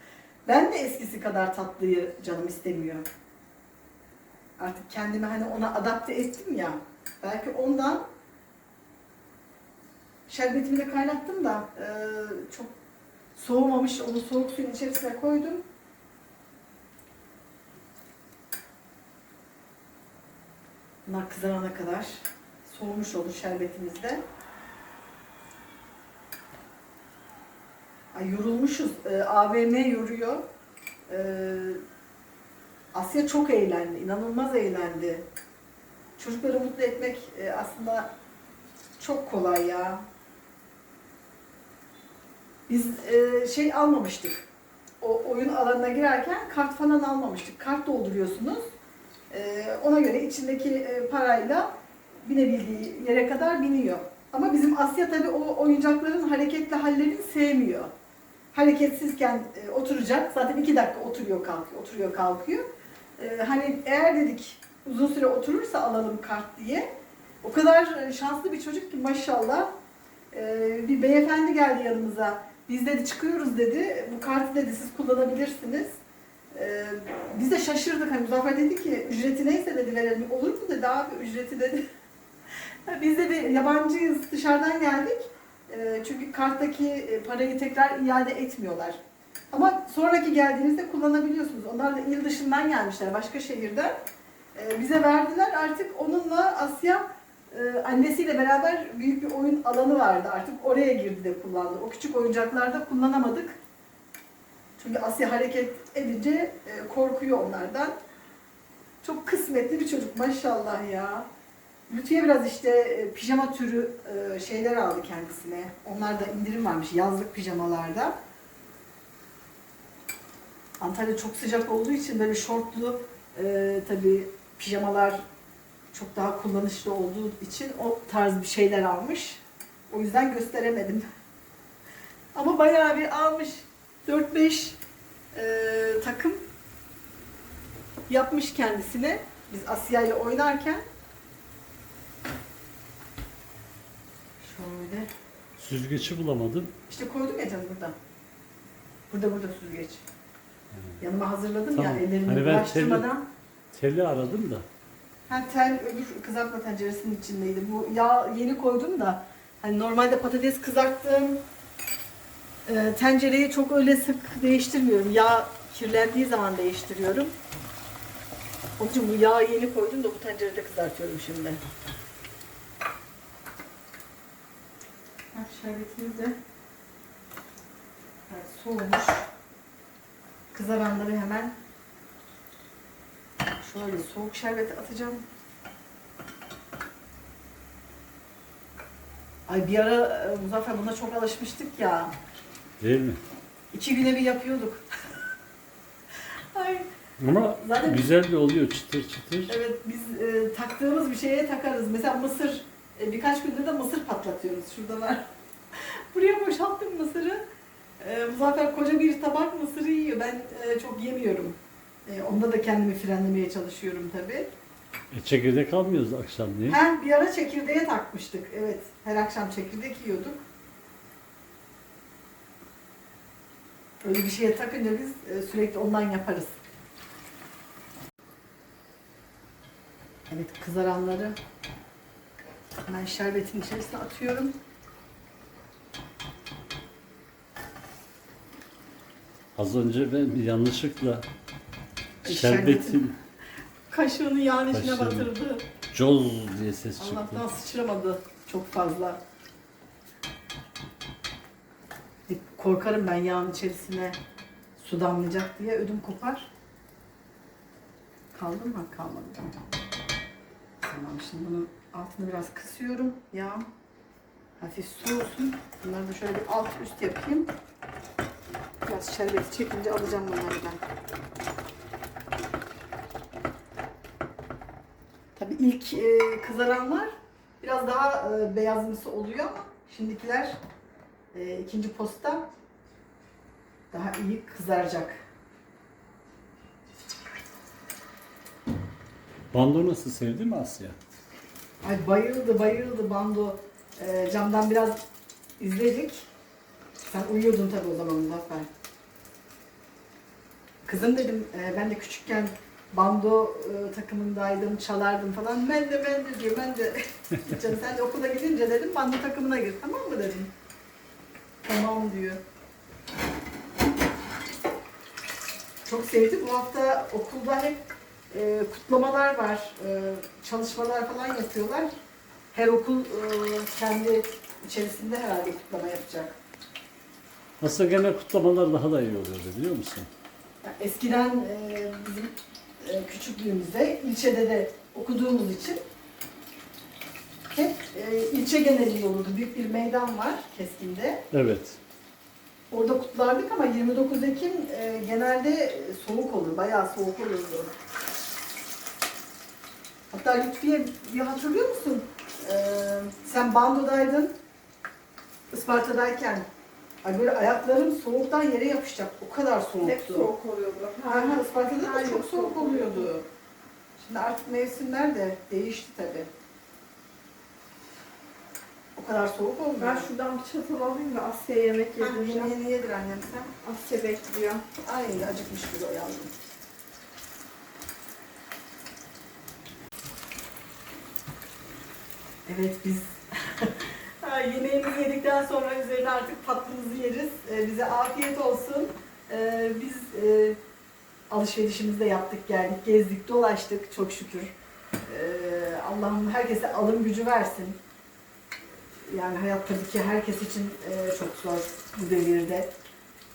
Ben de eskisi kadar tatlıyı canım istemiyor. Artık kendimi hani ona adapte ettim ya. Belki ondan şerbetimi de kaynattım da e, çok soğumamış. Onu soğuk suyun içerisine koydum. Bunlar kızarana kadar soğumuş olur şerbetimiz Ay yorulmuşuz. Ee, AVM yoruyor. Ee, Asya çok eğlendi, inanılmaz eğlendi. Çocukları mutlu etmek e, aslında çok kolay ya. Biz e, şey almamıştık. O oyun alanına girerken kart falan almamıştık. Kart dolduruyorsunuz. E, ona göre içindeki e, parayla binebildiği yere kadar biniyor. Ama bizim Asya tabii o oyuncakların hareketli hallerini sevmiyor. Hareketsizken e, oturacak. Zaten iki dakika oturuyor kalkıyor, oturuyor kalkıyor. E, hani eğer dedik uzun süre oturursa alalım kart diye. O kadar e, şanslı bir çocuk ki maşallah. E, bir beyefendi geldi yanımıza. Biz dedi çıkıyoruz dedi. Bu kartı dedi siz kullanabilirsiniz. E, biz de şaşırdık. Hani Muzaffer dedi ki ücreti neyse dedi verelim. Olur mu dedi abi ücreti dedi. Biz de bir yabancıyız dışarıdan geldik. E, çünkü karttaki e, parayı tekrar iade etmiyorlar. Ama sonraki geldiğinizde kullanabiliyorsunuz. Onlar da il dışından gelmişler, başka şehirden. E, bize verdiler. Artık onunla Asya e, annesiyle beraber büyük bir oyun alanı vardı. Artık oraya girdi de kullandı. O küçük oyuncaklarda kullanamadık. Çünkü Asya hareket edince e, korkuyor onlardan. Çok kısmetli bir çocuk maşallah ya. Lütfiye biraz işte e, pijama türü e, şeyler aldı kendisine. Onlarda indirim varmış yazlık pijamalarda. Antalya çok sıcak olduğu için böyle şortlu e, tabii pijamalar çok daha kullanışlı olduğu için o tarz bir şeyler almış. O yüzden gösteremedim. Ama bayağı bir almış. 4-5 e, takım yapmış kendisine. Biz Asya ile oynarken şöyle Süzgeci bulamadım. işte koydum ya canım burada. Burada burada süzgeç. Yanıma hazırladım Tamam. ya ellerimi Hani bulaştırmadan. Teli aradım da. Ha tel öbür kızartma tenceresinin içindeydi. Bu yağ yeni koydum da hani normalde patates kızarttığım e, tencereyi çok öyle sık değiştirmiyorum. Yağ kirlendiği zaman değiştiriyorum. Onun için bu yağı yeni koydum da bu tencerede kızartıyorum şimdi. Ha, şerbetimiz de evet, soğumuş. Kızaranları hemen Şöyle soğuk şerbeti atacağım. Ay bir ara e, Muzaffer buna çok alışmıştık ya. Değil mi? İki güne bir yapıyorduk. Ay Ama Zaten- güzel de oluyor çıtır çıtır. evet biz e, taktığımız bir şeye takarız. Mesela mısır. E, birkaç gündür de mısır patlatıyoruz. Şurada var. Buraya boşalttım mısırı. E, Muzaffer koca bir tabak mısırı yiyor. Ben e, çok yemiyorum. E, onda da kendimi frenlemeye çalışıyorum tabii. E, çekirdek almıyoruz akşamleyin. Her bir ara çekirdeğe takmıştık. Evet. Her akşam çekirdek yiyorduk. Öyle bir şeye takınca biz e, sürekli ondan yaparız. Evet kızaranları ben şerbetin içerisine atıyorum. Az önce ben yanlışlıkla şerbetin Kaşığını yağın içine Kaşığını. batırdı. coz diye ses çıktı. Allah'tan sıçramadı çok fazla. Bir Korkarım ben yağın içerisine su damlayacak diye ödüm kopar. Kaldı mı? Kalmadı. Tamam şimdi bunun altını biraz kısıyorum. Yağ hafif soğusun. Bunları da şöyle bir alt üst yapayım. Biraz şerbeti çekince alacağım bunları ben. Tabii ilk e, kızaranlar biraz daha e, beyazımsı oluyor ama şimdikiler e, ikinci posta daha iyi kızaracak. Bando nasıl sevdi mi Asya? Ay bayıldı bayıldı bando. E, camdan biraz izledik. Sen uyuyordun tabii o zaman Muzaffer. Kızım dedim e, ben de küçükken bando e, takımındaydım, çalardım falan. Ben de ben de diyor ben de. Canım sen de okula gidince dedim bando takımına gir tamam mı dedim. Tamam diyor. Çok sevdi. Bu hafta okulda hep e, kutlamalar var, e, çalışmalar falan yapıyorlar. Her okul e, kendi içerisinde herhalde kutlama yapacak. Aslında genel kutlamalar daha da iyi oluyordu biliyor musun? Eskiden e, bizim e, küçüklüğümüzde ilçede de okuduğumuz için hep e, ilçe genelinde olurdu. Büyük bir meydan var Keskin'de. Evet. Orada kutlardık ama 29 Ekim e, genelde soğuk olur, bayağı soğuk olurdu. Hatta Lütfiye bir hatırlıyor musun? E, sen bandodaydın, Isparta'dayken. Ay böyle ayaklarım soğuktan yere yapışacak. O kadar soğuktu. Hep soğuk oluyordu. Ha, ha, Isparta'da da çok soğuk oluyordu. Şimdi artık mevsimler de değişti tabii. O kadar soğuk olmuyor. Ben şuradan bir çatal alayım da Asya'ya yemek yedireceğim. yemeğini yedir annem sen. Asya bekliyor. Ay acıkmış bir o yavrum. Evet biz yemeğimizi yedikten sonra üzerine artık tatlımızı yeriz. Ee, bize afiyet olsun. Ee, biz e, alışverişimizi de yaptık geldik, gezdik, dolaştık çok şükür. Ee, Allah'ım herkese alım gücü versin. Yani hayat tabii ki herkes için e, çok zor bu devirde.